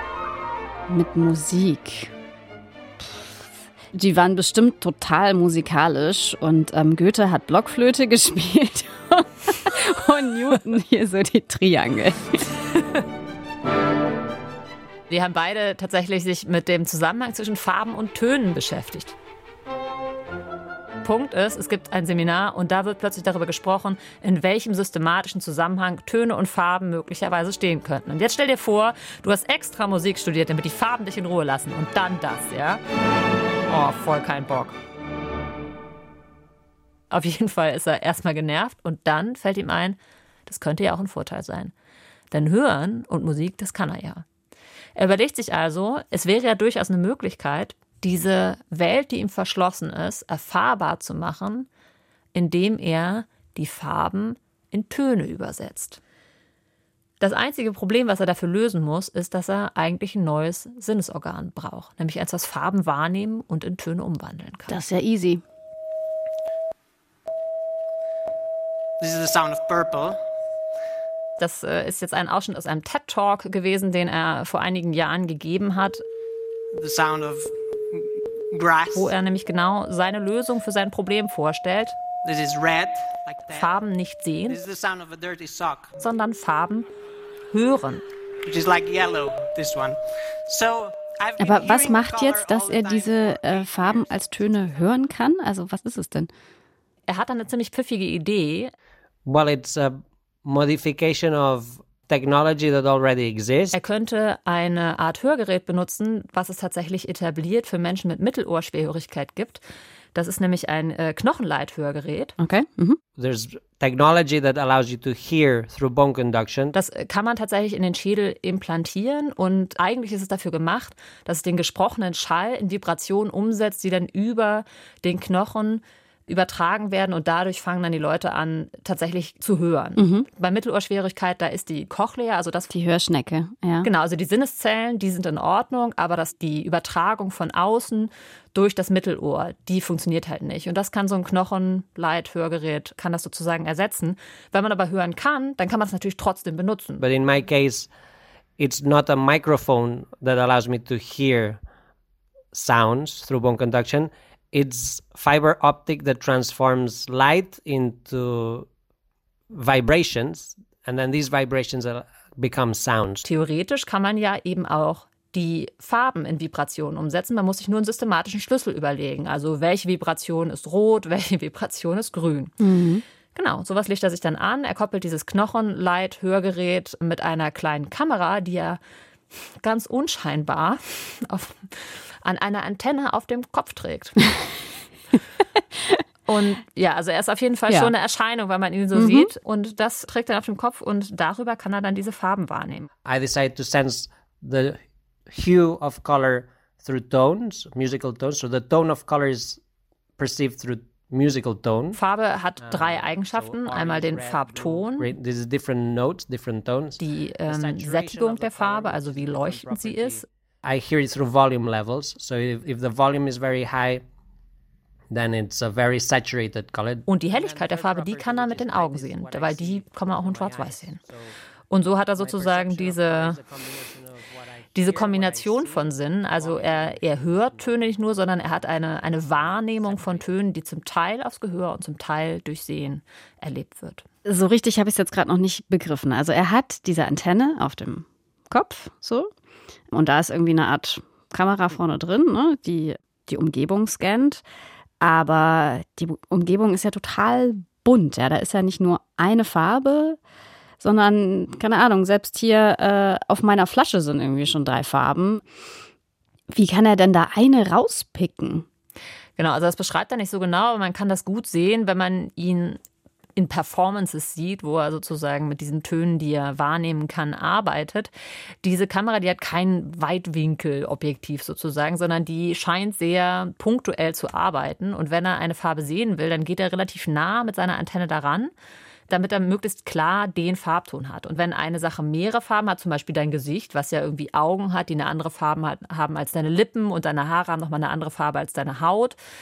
Mit Musik. Die waren bestimmt total musikalisch und ähm, Goethe hat Blockflöte gespielt und Newton hier so die Triangel. Die haben beide tatsächlich sich mit dem Zusammenhang zwischen Farben und Tönen beschäftigt. Punkt ist, es gibt ein Seminar und da wird plötzlich darüber gesprochen, in welchem systematischen Zusammenhang Töne und Farben möglicherweise stehen könnten. Und jetzt stell dir vor, du hast extra Musik studiert, damit die Farben dich in Ruhe lassen und dann das, ja? Oh, voll kein Bock. Auf jeden Fall ist er erstmal genervt und dann fällt ihm ein, das könnte ja auch ein Vorteil sein. Denn Hören und Musik, das kann er ja. Er überlegt sich also, es wäre ja durchaus eine Möglichkeit, diese Welt, die ihm verschlossen ist, erfahrbar zu machen, indem er die Farben in Töne übersetzt. Das einzige Problem, was er dafür lösen muss, ist, dass er eigentlich ein neues Sinnesorgan braucht, nämlich eins, das Farben wahrnehmen und in Töne umwandeln kann. Das ist ja easy. This is the sound of purple. Das äh, ist jetzt ein Ausschnitt aus einem TED-Talk gewesen, den er vor einigen Jahren gegeben hat, The sound of grass. wo er nämlich genau seine Lösung für sein Problem vorstellt. This is red, like that. Farben nicht sehen, This is the sound of a dirty sock, sondern Farben hören. which is like yellow. This one. So. Aber was macht jetzt, dass er diese äh, Farben als Töne hören kann? Also was ist es denn? Er hat eine ziemlich pfiffige Idee. Well, it's a modification of technology that already exists. Er könnte eine Art Hörgerät benutzen, was es tatsächlich etabliert für Menschen mit Mittelohrschwerhörigkeit gibt. Das ist nämlich ein äh, Knochenleithörgerät. Okay. Mhm. There's technology that allows you to hear through bone conduction. Das äh, kann man tatsächlich in den Schädel implantieren und eigentlich ist es dafür gemacht, dass es den gesprochenen Schall in Vibrationen umsetzt, die dann über den Knochen übertragen werden und dadurch fangen dann die Leute an, tatsächlich zu hören. Bei Mittelohrschwierigkeit, da ist die Cochlea, also das Die Hörschnecke, ja. Genau, also die Sinneszellen, die sind in Ordnung, aber dass die Übertragung von außen durch das Mittelohr, die funktioniert halt nicht. Und das kann so ein Knochenleithörgerät, kann das sozusagen ersetzen. Wenn man aber hören kann, dann kann man es natürlich trotzdem benutzen. But in my case, it's not a microphone that allows me to hear sounds through bone conduction. It's fiber optic that transforms light into vibrations, and then these vibrations become sounds. Theoretisch kann man ja eben auch die Farben in Vibrationen umsetzen. Man muss sich nur einen systematischen Schlüssel überlegen. Also welche Vibration ist rot, welche Vibration ist grün. Genau, sowas legt er sich dann an. Er koppelt dieses Knochenleit-Hörgerät mit einer kleinen Kamera, die er ganz unscheinbar auf, an einer Antenne auf dem Kopf trägt. Und ja, also er ist auf jeden Fall Ja. schon eine Erscheinung, weil man ihn so sieht. Und das trägt er auf dem Kopf und darüber kann er dann diese Farben wahrnehmen. I decide to sense the hue of color through tones, musical tones. So the tone of color is perceived through musical tone. Farbe hat drei Eigenschaften. Einmal den Farbton, Great. This is different notes, different tones. die ähm, Sättigung der Farbe, also wie leuchtend sie ist. I hear it through volume levels. So if, if the volume is very high, then it's a very saturated color. Und die Helligkeit der Farbe, die kann er mit den Augen sehen, weil die kann man auch in Schwarz-Weiß sehen. Und so hat er sozusagen diese, diese Kombination von Sinnen. Also er, er hört Töne nicht nur, sondern er hat eine, eine Wahrnehmung von Tönen, die zum Teil aufs Gehör und zum Teil durch Sehen erlebt wird. So richtig habe ich es jetzt gerade noch nicht begriffen. Also er hat diese Antenne auf dem Kopf, so. Und da ist irgendwie eine Art Kamera vorne drin, ne, die die Umgebung scannt. Aber die Umgebung ist ja total bunt. Ja, da ist ja nicht nur eine Farbe, sondern, keine Ahnung, selbst hier äh, auf meiner Flasche sind irgendwie schon drei Farben. Wie kann er denn da eine rauspicken? Genau, also das beschreibt er nicht so genau, aber man kann das gut sehen, wenn man ihn in Performances sieht, wo er sozusagen mit diesen Tönen, die er wahrnehmen kann, arbeitet. Diese Kamera, die hat kein Weitwinkelobjektiv sozusagen, sondern die scheint sehr punktuell zu arbeiten. Und wenn er eine Farbe sehen will, dann geht er relativ nah mit seiner Antenne daran damit er möglichst klar den Farbton hat. Und wenn eine Sache mehrere Farben hat, zum Beispiel dein Gesicht, was ja irgendwie Augen hat, die eine andere Farbe hat, haben als deine Lippen und deine Haare haben nochmal eine andere Farbe als deine Haut,